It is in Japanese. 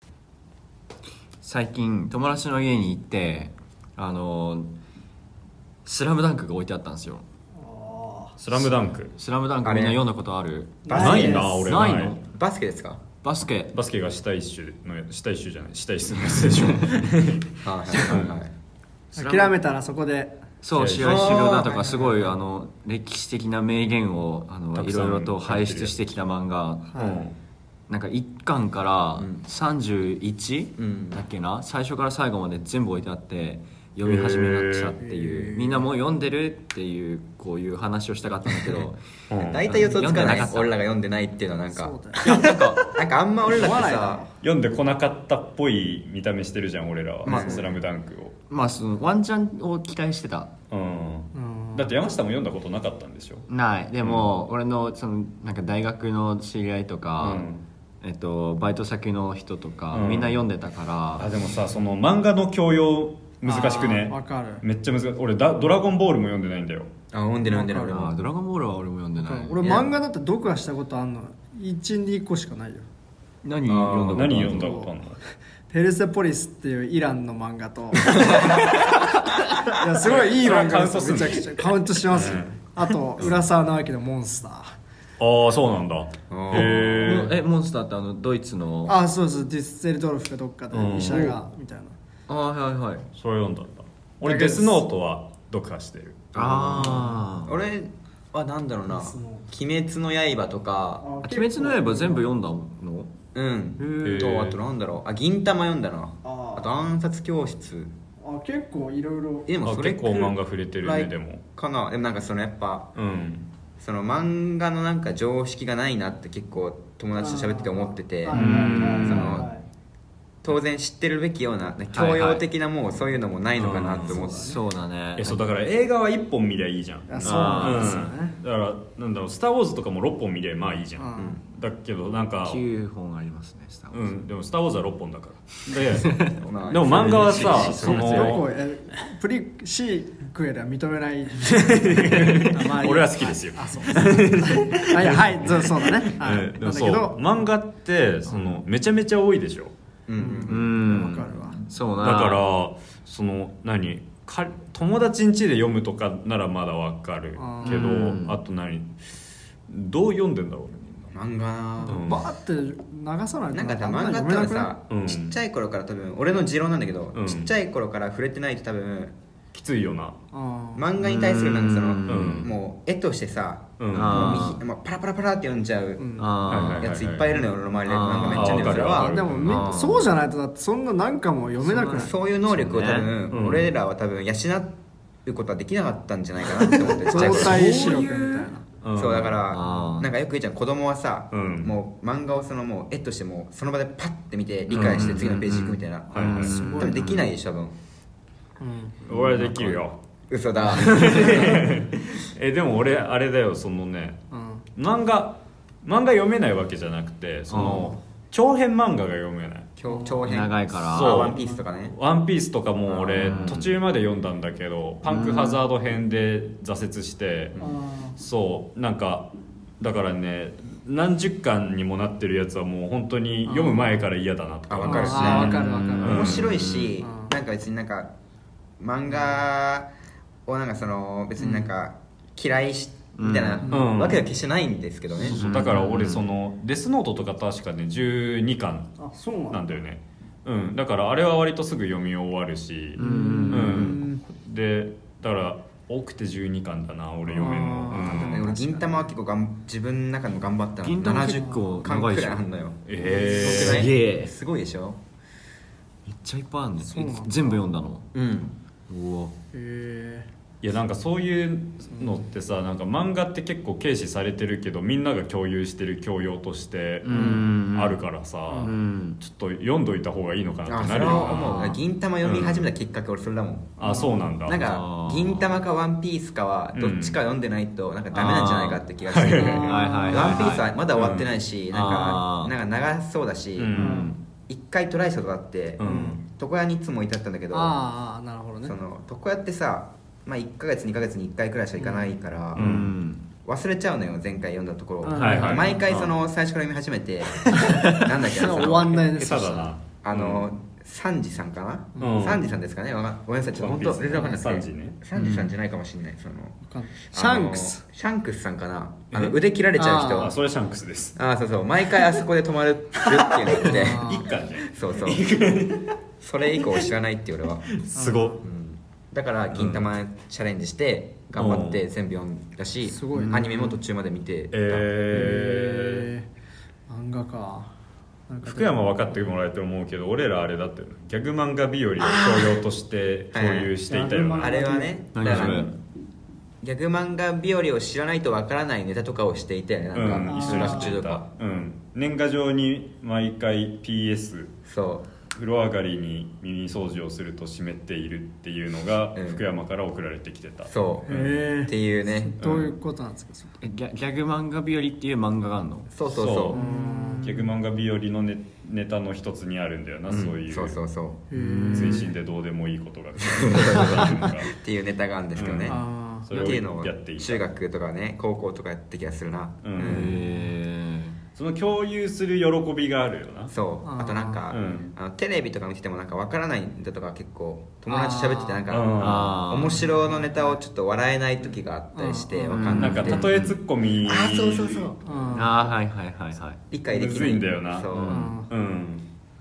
最近友達の家に行ってあの「スラムダンクが置いてあったんですよあスラムダンク「スラムダンクあみれんな読んだことあるーなでいすな俺ないないのバスケですかバスケバスケが死体種のや死体種じゃない死体種のやつでしょはいはいはいはい諦めたらそこでそう試試合合終了だとあーかすごいあの歴史的な名言をあのたくいさんろいろと輩出してきた漫画はいなんか1巻からうんう 31? んだっけな最初から最後まで全部置いてあって読み始めになっちゃっていへうーみんなもう読んでるっていうこういう話をしたかったんだけどうん大体予想つかな読んでないかった俺らが読んでないっていうのはなんそかうだよなんかなんかあんま俺らって思わさ 読んでこなかったっぽい見た目してるじゃん俺らは、まあスラムダンクまあそのワンチャンを期待してたを、うんうんだって山下も読んだことなかったんでしょないでも、俺のそのなんか大学の知り合いとか、うんえっと、バイト先の人とか、うんみんな読んでたからあでもさその漫画の教養難しくねあーわかるめっちゃ難しい俺だ「ドラゴンボール」も読んでないんだよあ読んでない読んでない俺あーもドラゴンボールは俺も読んでない俺いや漫画だって読破したことあんの12個しかないよ何読んだことある何読んだことあんのペルセポリスっていうイランの漫 画といやすごいいい漫画それはカウですよめントするちゃくちゃカウントしますようんあと浦沢直樹の「モンスターああそうなんだーへえモンスターってあのドイツ」のああそうそうデュッセルドルフかどっかで医者がみたいなあーはいはいそれ読んだんだ俺だけデどスノートは読破してるああ俺はなんだろうな「その鬼滅の刃」とか「鬼滅の刃」全部読んだのうへんーへーとあとなんだろうあ銀魂読んだなあーあと暗殺教室あ結構いろいろえでもあそれ結構漫画触れてるねでもかなでもなんかそのやっぱうんその漫画のなんか常識がないなって結構友達と喋ってて思っててはいんそのはい当然知ってるべきようなは教いはい養的なもうそういうのもないのかなと思ってそうだねえそうだから映画は1本見りゃいいじゃんいやそうなんですよねうんだからなんだろう「スター・ウォーズ」とかも6本見りゃまあいいじゃん、うんだけどなんか9本ありますねスター・ウうォーズんでも「スター・ウォーズ」は6本だ からでまあでも漫画はさそそれどこのえプリシークエルは認めないまあいいや 俺は好きですよあそうはいはいそうそうだね、はいうんでもなんだそけうど漫画ってそのめちゃめちゃ多いでしょうんうんうんわかるわそうだなからその何か友達ん家で読むとかならまだわかるあーけうんどあと何どう読んでんだろうねみんな漫画なうんバーって流さないなんとかさあ漫画読ってめのなはくさうんちっちゃい頃から多分俺の持論なんだけどうんちっちゃい頃から触れてないと多分きついよなない漫画に対するなんかそのうんもう絵としてさうんあもうみまあパラパラパラって読んじゃううはんいあはいやついっぱいいるのよ俺の周りでなんかめっちゃあーねわかそれるあわーはかでもみあーそうじゃないとだってそんな何かも読めなくないそういう能力を多そう分ね俺らは多分養うことはできなかったんじゃないかなって思 ってちっちゃい相頃対視力みたいなうんそうだからあーなんかよく言うじゃん子供はさ、うんもう漫画をそのもう絵としてもうその場でパッて見て理解して次のページ行くみたいな、はいはい多分できないでしょ多分俺はできるよ 嘘だえでも俺あれだよそのねうん漫画漫画読めないわけじゃなくてその長編漫画が読めない長長編長いからそうあワンピースとかね「ワンピースとかも俺うん途中まで読んだんだけどパンクハザード編で挫折してそうなんかだからね何十巻にもなってるやつはもう本当に読む前から嫌だなとあかわかるしねあーわかるわかうるん面白いし、うんなんか別になんか漫画をなんかその別になんか嫌いし、みたいな、うんわけは決してないんですけどね、そうだから俺そのデスノートとか確かね12巻あそうななんんだだよねうんだからあれは割とすぐ読み終わるしううんんでだから多くて12巻だな俺読めんのあうんー俺銀魂は結構がん自分の中の頑張ったの銀魂70結構巻長いくでらしょいあんのよえすげえすごいでしょめっちゃいっぱいあるねそうなんだ全部読んだのうんうわへいやなんかそういうのってさなんか漫画って結構軽視されてるけどみんなが共有してる教養としてんあるからさ、うんちょっと読んどいた方がいいのかなっあてそなれるはよ思うなだから銀魂読み始めたきっかけ俺それだもんあそうなんだなんあかー銀魂かワンピースかはどっちか読んでないとなんかダメなんじゃないかって気がすはいはるいはいはいワンピースはまだ終わってないし、うんなあんーかなんか長そうだし、うん一回トライしたことあって、うん床屋にいつも置いてあったんだけえど、あーあーなるほどねその床屋ってさ、まあ、1か月2か月に1回くらいしか行かないから、ううん忘れちゃうのよ前回読んだところ、うんはいはい毎回その最初から読み始めて、なんだっけそな そ れはの終わんない下です手だなあの、サンジさんかな、うんサンジさんですかねわかんごめんなさいちょっと本ワン当ピー全ス然わかんないサンジねサンジさんじゃないかもしれないそのシャンクスあのシャンクスさんかなえあの腕切られちゃう人あそれシャンクスですああそうそう毎回あそこで止まるっていうのであー一巻じゃんそうそうそれ以降知らないって俺は、すごっうんだから「銀玉」チャレンジして頑張って全部読んだし、すごいねアニメも途中まで見てた、ええー、漫画かなんー、か福山分かってもらえてると思うけど俺らあれだってギャグ漫画日和を教養として共有していたようはいあなれはねだ何かそれらギャグ漫画日和を知らないとわからないネタとかをしていてなんか、うん、一緒にしてといたか、うん、年賀状に毎回 PS そ風呂上がりに耳掃除をすると湿っているっていうのがうん福山から送られてきてた、うそう、えっていうねー、どういうことなんですかそれえギャギャグ漫画日和っていう漫画があるのそうそうそうそうーんギャグ漫画日和のネネタの一つにあるんだよな、うんそういうそうそうそうへー追伸でどうでもいいこと がうっていうネタがあるんですけどね、うんあそれをっていうのをやっていた中学とかね高校とかやって気がするな、うんへんその共有する喜びがあるよなそうあーあとなんか、うんあのテレビとか見ててもなんかわからないネタとか結構友達と喋っててなんあかあー面白のネタをちょっと笑えない時があったりしてうんわかんななんくかてたとえツッコミあーそうそうそうーあああはいはいはいはい理解でむきなずいいんだよなそう、うんうんうん